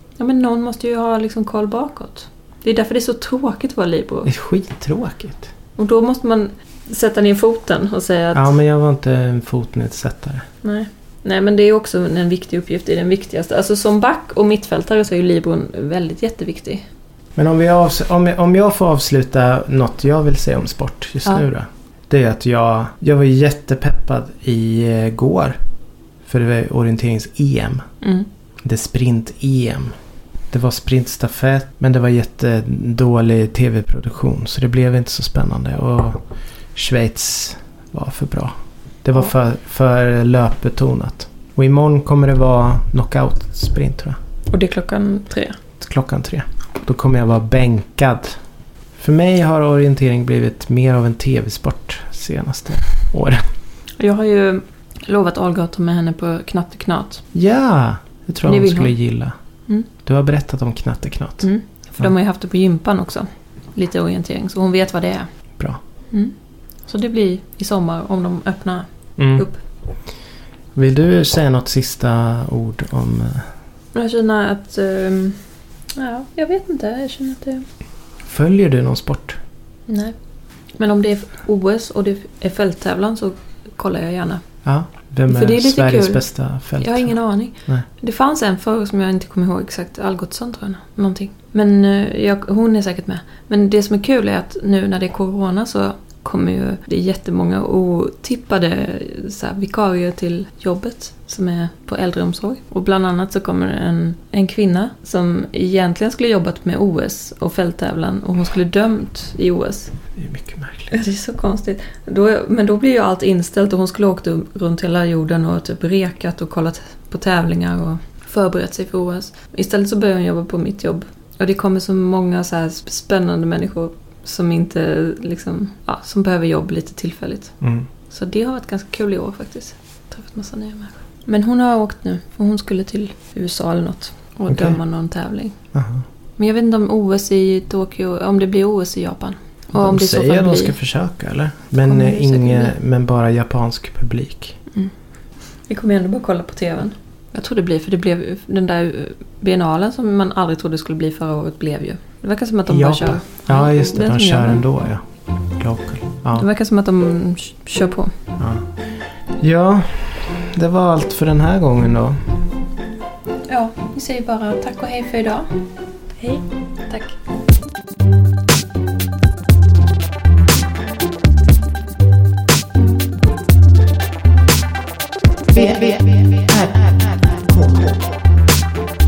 Ja men någon måste ju ha liksom koll bakåt. Det är därför det är så tråkigt att vara libero. Det är skittråkigt. Och då måste man sätta ner foten och säga att Ja, men jag var inte en fotnedsättare. nej. Nej men det är också en viktig uppgift. Det är den viktigaste. Alltså som back och mittfältare så är ju libron väldigt jätteviktig. Men om, vi avs- om, om jag får avsluta något jag vill säga om sport just Ja. nu då. Det är att jag, jag var jättepeppad igår. För det var ju orienterings-EM. Mm. Det är sprint-EM. E Det var sprintstafett men det var jättedålig tv-produktion så det blev inte så spännande. Och Schweiz var för bra. Det var Ja. för, för löpbetonat. Och imorgon kommer det vara knockout-sprint tror jag. Och det är klockan tre. Klockan tre. Då kommer jag vara bänkad. För mig har orientering blivit mer av en tv-sport senaste åren. Jag har ju lovat Olga att ta med henne på knatteknat. Ja! Det tror Det jag hon vill skulle hon. gilla. Mm. Du har berättat om knatteknat. Mm. För de har ju haft det på gympan också. Lite orientering. Så hon vet vad det är. Bra. Mm. Så det blir i sommar om de öppnar. Mm. upp. Vill du säga något sista ord om... eh, Jag känner att ehm, Ja, jag vet inte. Jag känner att det... Följer du någon sport? Nej. Men om det är OS och det är fälttävlan så kollar jag gärna. Ja. Vem För är, det är lite Sveriges kul. bästa fält? Jag har ingen aning. Nej. Det fanns en förr som jag inte kommer ihåg exakt. Algotsson tror jag. Någonting. Men eh, jag, hon är säkert med. Men det som är kul är att nu när det är corona så kommer ju det är jättemånga otippade så här, vikarier till jobbet som är på äldreomsorg. Och bland annat så kommer en, en kvinna som egentligen skulle jobbat med OS och fälttävlan och hon skulle dömt i OS. Det är mycket märkligt. Det är så konstigt. Då, men då blir ju allt inställt och hon skulle ha åkt runt hela jorden och typ rekat och kollat på tävlingar och förberett sig för OS. Istället så börjar hon jobba på mitt jobb. Och det kommer så många så här spännande människor som inte liksom, ja, som behöver jobb lite tillfälligt. Mm. Så det har varit ganska kul i år faktiskt. Träffat massa nya människor. Men hon har åkt nu, för hon skulle till USA eller något och Okej. döma någon tävling. Aha. Men jag vet inte om OS i Tokyo, om det blir OS i Japan. Och De om det i så säger fall att de blir... ska försöka eller? Men, Kommer det eh, inge, säkert men bara japansk publik. Vi kommer ändå bara kolla på TVn. Jag tror det blir, för det blev ju- den där eh, biennalen som man aldrig trodde skulle bli förra året blev ju. Det verkar som att de bara Japan. kör. Ja just det, Mm, Den de som gör kör den. ändå ja. Local. Ja. Det verkar som att de k- kör på. ja, det var allt för den här gången då. Ja, vi säger bara tack och hej för idag. Hej. Tack. V, V, R, R, K.